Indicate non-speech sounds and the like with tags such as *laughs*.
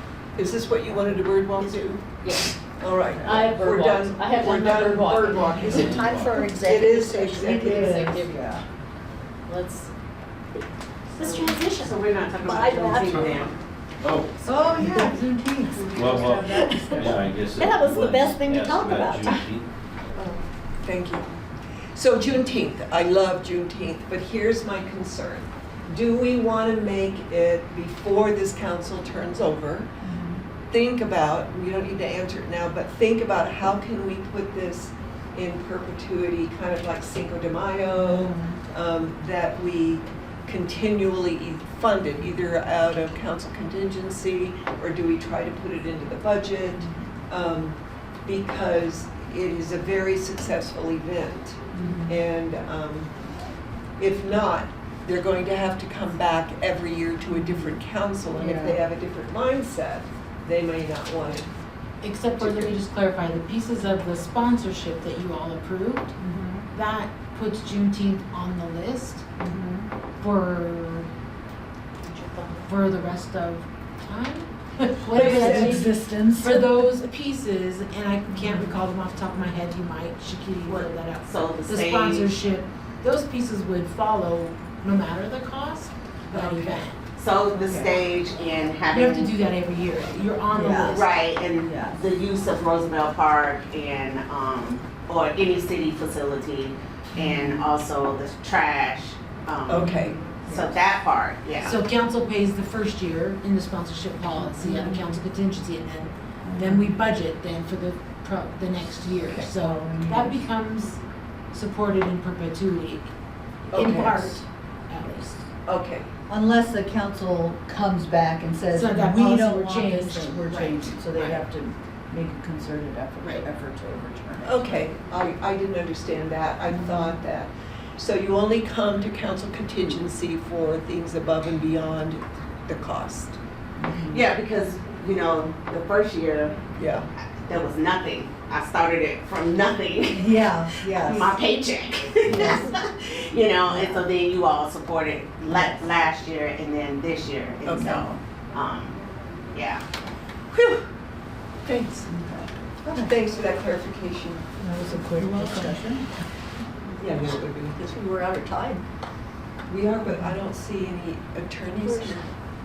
Is this what you wanted to birdwalk to? yes. All right. I have We're birdwalked. done- I have we're done done birdwalking. birdwalking. Is it time for our It executive is session? executive. Executive. yeah. Let's, let's transition. So we're not talking Bye, about Matt. Juneteenth now. Oh, Oh, yeah. well, well, yeah, I guess. That was the it best thing to asked talk about. Juneteenth. Thank you. So Juneteenth, I love Juneteenth, but here's my concern. Do we want to make it before this council turns over? Think about, you don't need to answer it now, but think about how can we put this in perpetuity, kind of like Cinco de Mayo, um, that we continually e- fund it, either out of council contingency, or do we try to put it into the budget? Um, because it is a very successful event. And um, if not, they're going to have to come back every year to a different council. And if they have a different mindset, they may not want it. Except for, let me just clarify, the pieces of the sponsorship that you all approved, that puts Juneteenth on the list for, for the rest of time? *laughs* What is it? existence. For those pieces, and I can't recall them off the top of my head, you might, Shakiti, look that up. So The sponsorship, those pieces would follow no matter the cost, that Okay. event. sold the Okay. stage and You have to having, do that every year, you're on the Yeah. list. right, and Yeah. the use of Roosevelt Park and, um, or any city facility Mm-hmm. and also the trash. um, Okay. So that part, yeah. So council pays the first year in the sponsorship policy Mm-hmm. and the council contingency, and then, then we budget then for the pro, the next year. So that Mm-hmm. becomes supported in perpetuity, in Okay. part, at least. Okay. Unless the council comes back and says, So that we policy don't will want change, this, and we're right, changing, so they right. have to make a concerted effort, Right. effort to overturn it. Okay, I, I didn't understand that, I thought that. So you only come to council contingency for things above and beyond the cost, Yeah, because, you know, the first year, yeah. there was nothing. I started it from nothing, Yeah, yeah. *laughs* my paycheck. *laughs* You know, and so then you all supported la- last year and then this year, and Okay. so, um, yeah. Whew, thanks. Thanks for that clarification. That was a quick discussion. Yeah, that would be. Because we were out of time. We are, but I don't see any attorneys here.